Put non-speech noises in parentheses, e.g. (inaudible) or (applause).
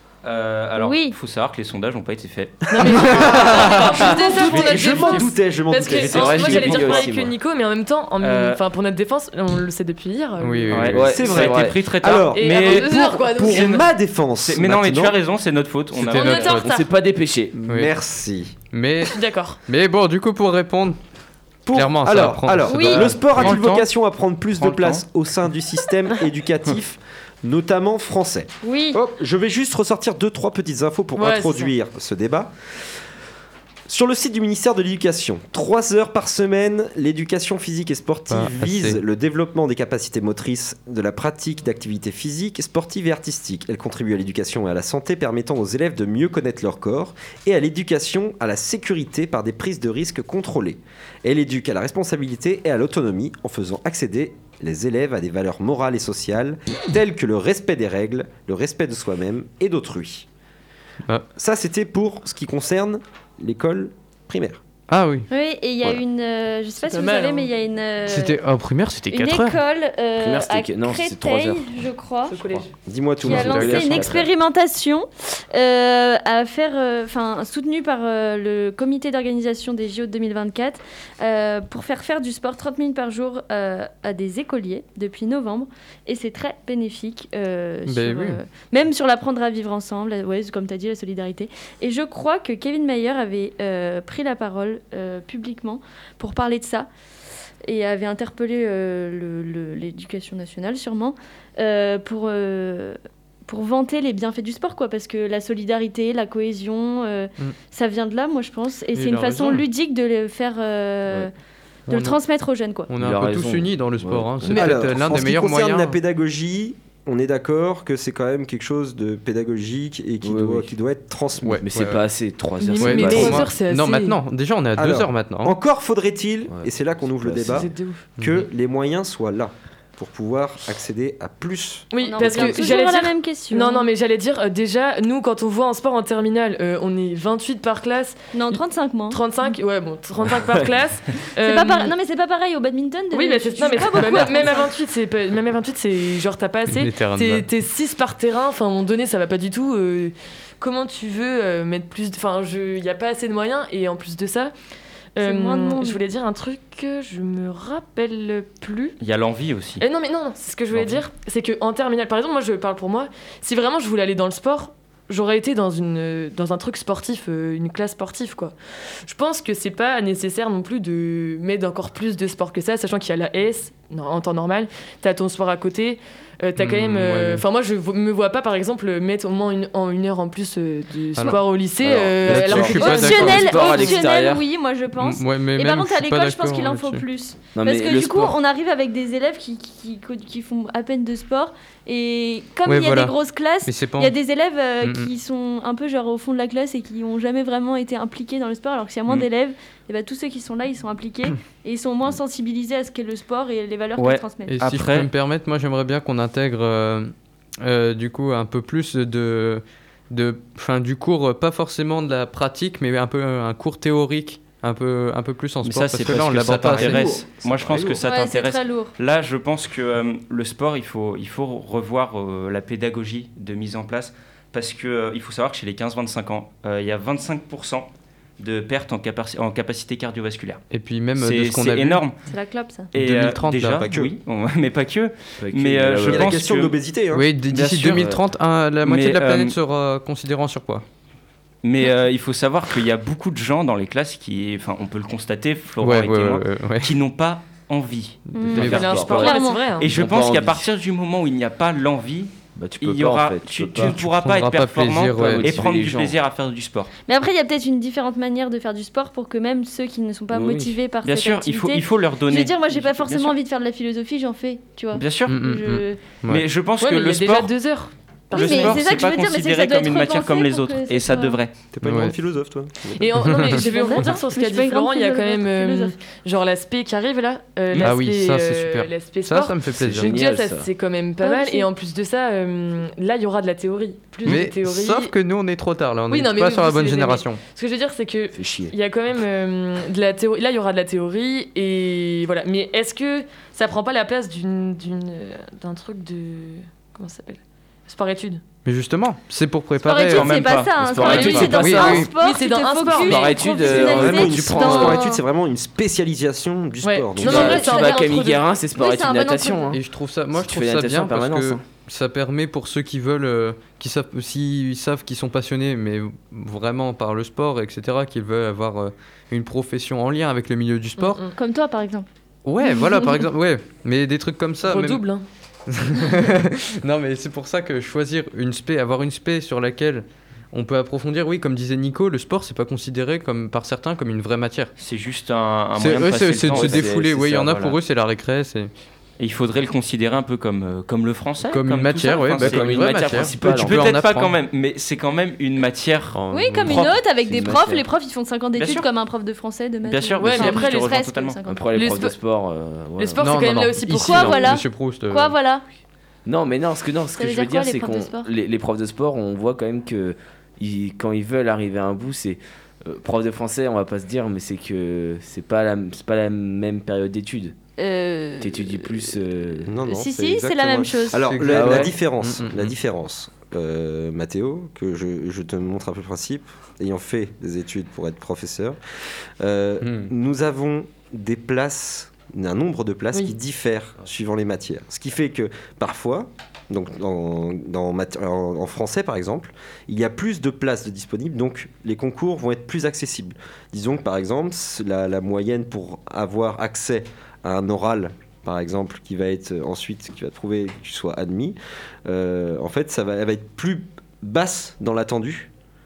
Euh, alors, Oui. il faut savoir que les sondages n'ont pas été faits. C'était Ah, ça pour notre Je m'en défense. doutais, je m'en Parce doutais. que J'étais en- vrai, moi j'y j'allais ai dire pensé pareil aussi, que moi. Nico, mais en même temps, en- Euh, enfin pour notre défense, on le sait depuis hier. Oui, oui, oui. Ouais, c'est Ça a vrai. été pris très tard. Alors, Et mais avant deux heures, quoi. donc- euh, Pour C'est- ma défense. c'est- mais non, mais tu maintenant, as raison, c'est notre faute. On a- C'était On est en notre On retard. s'est pas dépêché. Oui. Merci. Mais, Je suis d'accord. mais bon, du coup, pour répondre, Pour- Clairement, ça va alors, prendre- alors ça doit- le sport Prends a-t-il le temps. vocation à prendre plus Prends de le place au sein du système (laughs) éducatif, notamment français Oui. Hop, Je vais juste ressortir deux, trois petites infos pour Ouais, introduire ce débat. Sur le site du ministère de l'Éducation, 3 heures par semaine, l'éducation physique et sportive Pas assez. vise le développement des capacités motrices, de la pratique d'activités physiques, sportives et artistiques. Elle contribue à l'éducation et à la santé, permettant aux élèves de mieux connaître leur corps et à l'éducation à la sécurité par des prises de risques contrôlées. Elle éduque à la responsabilité et à l'autonomie en faisant accéder les élèves à des valeurs morales et sociales telles que le respect des règles, le respect de soi-même et d'autrui. Ah. Ça, c'était pour ce qui concerne l'école primaire. ah oui. Oui, et il y a Voilà. une euh, je sais pas si pas vous mal, savez hein. mais il y a une euh, C'était en primaire, c'était une 4 heures. école euh, Primaire, à c'était- non, c'était trois Créteil, heures. je crois. Dis-moi tout. qui a Margot. collège, lancé une ouais. expérimentation euh, à faire, euh, enfin soutenue par euh, le comité d'organisation des JO de 2024 euh, pour faire faire du sport 30 minutes par jour euh, à des écoliers depuis novembre et c'est très bénéfique, euh, Ben sur, oui. euh, même sur l'apprendre à vivre ensemble, la- ouais, comme tu as dit la solidarité. Et je crois que Kevin Mayer avait euh, pris la parole euh, publiquement pour parler de ça. et avait interpellé euh, le- le- l'éducation nationale sûrement euh, pour, euh, pour vanter les bienfaits du sport, quoi, parce que la solidarité, la cohésion, euh, Mm. ça vient de là, moi je pense, et Et c'est il une a façon raison. ludique de le faire... euh, De On le a- transmettre aux jeunes, quoi. On est un peu tous unis dans le sport. hein. C'est Mais alors, peut-être l'un en des ce qui meilleurs concerne moyens. la pédagogie, on est d'accord que c'est quand même quelque chose de pédagogique et qui, doit, qui doit être transmis. Ouais, Mais c'est ouais, pas ouais. assez, trois heures, c'est Mais- c'est mais pas trois assez. heures, c'est Non, assez. maintenant, déjà, on est à deux heures maintenant. Encore faudrait-il, et c'est là qu'on ouvre le Ouais, Bah, débat, c'est Mhm. que les moyens soient là pour pouvoir accéder à plus. Oui, Non, parce on revient que toujours j'allais à la dire- même question. Non, non, mais j'allais dire, euh, déjà, nous, quand on voit en sport en terminale, euh, on est 28 par classe. Non, 35 moins. 35, (laughs) ouais, bon, 35 par classe. C'est Euh, pas pareil- Non mais c'est pas pareil au badminton. de- Oui, mais tu- c'est tu non, mais joues pas c'est- beaucoup même- à même à 35. 28, c'est pas- même à 28, c'est genre t'as pas assez. Les terrains de T'es- balle. T'es 6 par terrain. Enfin, à un moment donné, ça va pas du tout. euh, comment tu veux euh, mettre plus de- Enfin, il y a pas assez de moyens. Et en plus de ça, euh, C'est moins de monde. je voulais dire un truc que je me rappelle plus. Il y a l'envie aussi. Eh non, mais non, non, c'est ce que je voulais dire. C'est que en terminale, par exemple, moi je parle pour moi, si vraiment je voulais aller dans le sport, j'aurais été dans, une, euh, dans un truc sportif, euh, une classe sportive, quoi. Je pense que c'est pas nécessaire non plus de mettre encore plus de sport que ça, sachant qu'il y a la S, non, en temps normal, t'as ton sport à côté. euh, t'as Hmm, quand Mm, même. euh, ouais. Enfin, moi, je vo- me vois pas, par exemple, mettre au moins une, en une heure en plus euh, de Ah sport Alors- au lycée. alors, euh, là-dessus, alors je suis que- pas d'accord. Optionnel, Le sport à optionnel, l'extérieur. oui, moi je pense. M- ouais, mais et même, par contre, je Eh ben, à suis pas l'école, je pense d'accord qu'il en faut là-dessus. plus. Non, Parce mais que le du sport- coup, on arrive avec des élèves qui, qui, qui- qui font à peine de sport. Et comme Ouais, il y a voilà. des grosses classes, Mais c'est pas il y a en- des élèves euh, Mm, mm. qui sont un peu genre au fond de la classe et qui n'ont jamais vraiment été impliqués dans le sport. Alors que s'il y a moins Mm. d'élèves, et ben, tous ceux qui sont là, ils sont impliqués et ils sont moins sensibilisés à ce qu'est le sport et les valeurs qu'ils transmettent. Et si je peux me permettre, moi j'aimerais bien qu'on intègre euh, euh, du coup un peu plus de, de enfin du cours, euh, pas forcément de la pratique, mais un peu un cours théorique, un peu un peu plus en Mais sport. ça, c'est que là, parce que on ça l'aborde pas assez. t'intéresse. Moi, je pense que ça Ouais, c'est t'intéresse. très lourd. Là, je pense que euh, le sport, il faut, il faut revoir euh, la pédagogie de mise en place parce que euh, il faut savoir que chez les 15-25 ans, euh, il y a 25% de perte en, capaci- en capacité cardiovasculaire. Et puis même euh, de c'est ce qu'on a c'est vu. énorme. C'est la clope, ça. Et euh, 2030, déjà, là, pas que. oui, on- (laughs) mais pas que. Pas mais euh, que, mais là, je ouais. Il y a la pense question que- de l'obésité, hein. Oui, d- Bien d'ici sûr. 2030, un- hein, la moitié de la euh, planète sera considérée en surpoids. mais euh, il faut savoir qu'il y a beaucoup de gens dans les classes qui, enfin, on peut le constater, Florent Ouais, et ouais, témoin, ouais, ouais. qui n'ont pas envie Mm. de Mais faire voilà, du je sport. parle- Clairement. c'est vrai, hein. Et je Ils ont pas pense qu'à envie. partir du moment où il n'y a pas l'envie, Bah, peux il y pas, en aura, fait, tu tu, peux tu pas. ne pourras Tu pas être prendras pas performant plaisir, ouais, et motiver prendre les du gens. plaisir à faire du sport. Mais après, il y a peut-être une différente manière de faire du sport pour que même ceux qui ne sont pas Oui, oui. motivés par Bien cette sûr, il activité- faut- il faut leur Je donner. veux dire, moi, j'ai pas forcément sûr. envie de faire de la philosophie, j'en fais, tu vois. Bien Mm, sûr. Je- Mais je pense Ouais, que mais il y le a déjà sport, deux heures. le Oui, mais sport, c'est ça c'est que je pas veux dire, mais c'est que ça considéré doit comme être une matière comme repensé les pour autres, que et ça ça soit- devrait. T'es pas une grande philosophe, toi Et en- non, mais (laughs) je vais Philosophe. rebondir sur ce Mais qu'a je suis pas dit une grande Florent, il y a quand philosophe, même euh, philosophe. genre l'aspect qui arrive là, euh, Ah oui, l'aspect, ça, c'est euh, super. l'aspect Ça, sport. ça me fait plaisir. Donc déjà, Génial, ça, ça. c'est quand même pas Ah, mal aussi. et en plus de ça euh, là il y aura de la théorie, plus de Mais théorie. sauf que nous on est trop tard là, on Oui, n'est non, mais pas oui, sur la vous, c'est bonne les années. génération. Ce que je veux dire, c'est que chier. il y a quand même euh, de la théorie. Là, il y aura de la théorie et voilà. Mais est-ce que ça prend pas la place d'une d'une euh, d'un truc de comment ça s'appelle sport-études Mais justement, c'est pour préparer. études, quand même c'est pas ça, hein. Sport études, c'est Ah dans Oui, un oui. sport, Oui, c'est tu dans te un sport, focuses, mais Bah, Sport tu études, prends- euh, Professionnaliser Vraiment, dans- une sport- sport étude, c'est vraiment une spécialisation du Ouais. sport. euh, Non, mais en vrai, c'est un vas à bon Camille entre-deux. Guérin, c'est sport Oui, études un bon natation, entre-deux. Et je trouve ça, moi je Tu fais trouve la ça natation bien en parce permanence, que hein. ça permet pour ceux qui veulent, euh, qui savent, s'ils savent qu'ils sont passionnés, mais vraiment par le sport, etc., qu'ils veulent avoir euh, une profession en lien avec le milieu du sport. Mm. Comme toi, par exemple. Ouais, voilà, (laughs) par exemple, ouais, mais des trucs comme ça. Ah, même- Redouble. hein. (laughs) non, mais c'est pour ça que choisir une spé, avoir une spé sur laquelle on peut approfondir, oui, comme disait Nico, le sport, c'est pas considéré comme, par certains comme une vraie matière. C'est juste un, un C'est- moyen de ouais, passer c'est- le c'est de temps, se ouais. défouler, C'est- ouais, c'est il y ça, en a voilà. pour eux, c'est la récré. c'est- Et il faudrait le considérer un peu comme, euh, comme le français. Comme une tout matière, ça. ouais, bah, c'est comme une vraie matière. Tu Tu peux peux en peut-être pas apprendre. quand même, mais c'est quand même une matière. Oui, comme une propre. autre, avec des une profs. matière. Les profs, ils font 5 ans Bien d'études sûr. comme un prof de français, de maths. Bien sûr, de- bien sûr, Enfin, mais après, je te les rejoins stress, totalement. comme 50. Après, les Le profs de spo- sport. euh, Le sport, c'est quand même là aussi pour quoi, voilà. euh, euh, Quoi, voilà. Non, mais non, ce que, non, ce Ça que veut je veux dire quoi, dire, les c'est profs qu'on de sport les, les profs de sport, on voit quand même que ils- quand ils veulent arriver à un bout, c'est euh, prof de français, on va pas se dire, mais c'est que c'est pas la c'est pas la même période d'études. Euh, T'étudies plus. euh, Non, non, Si, si, c'est la exactement- même chose. Alors, C'est la, clair. la Ah ouais. différence, la différence, euh, Mathéo, que je, je te montre un peu le principe, ayant fait des études pour être professeur, euh, Mm. hmm. nous avons des places, un nombre de places qui diffèrent suivant les matières. Ce qui fait que parfois, donc dans, dans mat- en, en français par exemple, il y a plus de places de disponibles, donc les concours vont être plus accessibles. Disons que par exemple, la, la moyenne pour avoir accès un oral par exemple, qui va être euh, ensuite, qui va trouver que tu sois admis, euh, en fait, ça va, elle va être plus basse dans l'attendu